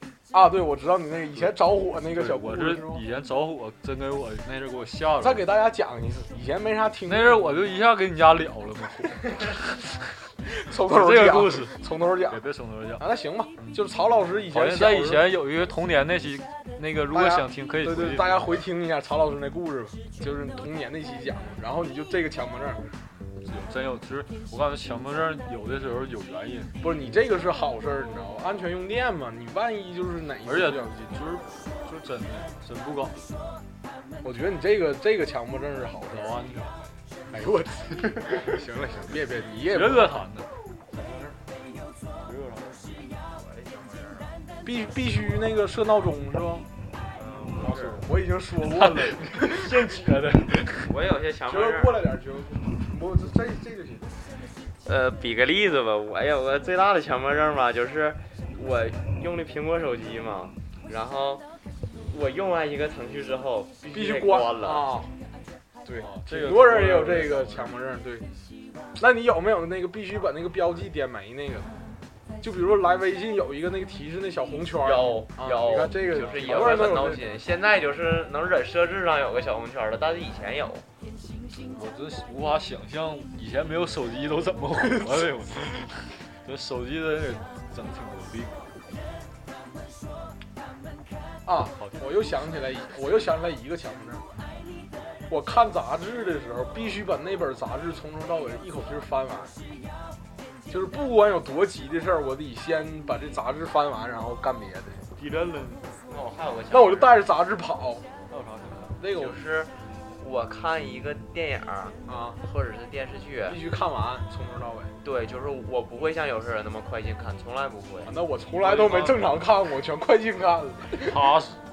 啊，对，我知道你那个以前着火那个对小我故这事是吗，以前着火，真给我那阵给我吓着再了。给大家讲一次，以前没啥听，那阵我就一下给你家了了 嘛，从头这个讲，故事从头讲也。别从头讲。啊，那行吧，就是曹老师以好前像在小以时候前有一个童年那期，那个如果大家想听可以对回对，去大家回听一下曹老师那故事吧，就是童年那期讲的，然后你就这个强迫症，有真有，其实我感觉强迫症有的时候有原因，不是你这个是好事儿，你知道吧？安全用电嘛，你万一就是哪一次而且不小心就是就真的真不搞，我觉得你这个这个强迫症是好事老儿。安全。哎呦我，行了行了，别别，你也别不乐谈的，必必须那个设闹钟是吧？是我已经说 过了，现学的。我有些强觉迫得过来症。点儿，觉得不这这这就行。呃，比个例子吧，我有个最大的强迫症吧，就是我用的苹果手机嘛，然后我用完一个程序之后，必须须得关了。啊。对，哦哦这个挺多人也有这个强迫症。对，嗯那你有没有那个必须把那个标记点没那个？就比如说来微信有一个那个提示那小红圈儿，有啊有，你看这个就是也好多会人都很有闹这心。现在就是能忍设置上有个小红圈了，但是以前有。我真是无法想象以前没有手机都怎么活的，我操！ 这手机真是整挺牛逼，啊好听！我又想起来一，我又想起来一个强迫症，我看杂志的时候，必须把那本杂志从头到尾一口气儿翻完，就是不管有多急的事儿，我得先把这杂志翻完，然后干别的。地震了，那哦我还有个小事儿，那我就带着杂志跑，还有啥情况？那个就我是我看一个电影儿啊或者是电视剧，必须看完，从头到尾。对，就是我不会像有些人那么快进看，从来不会。啊那我从来都没正常看过，全快进看了。他是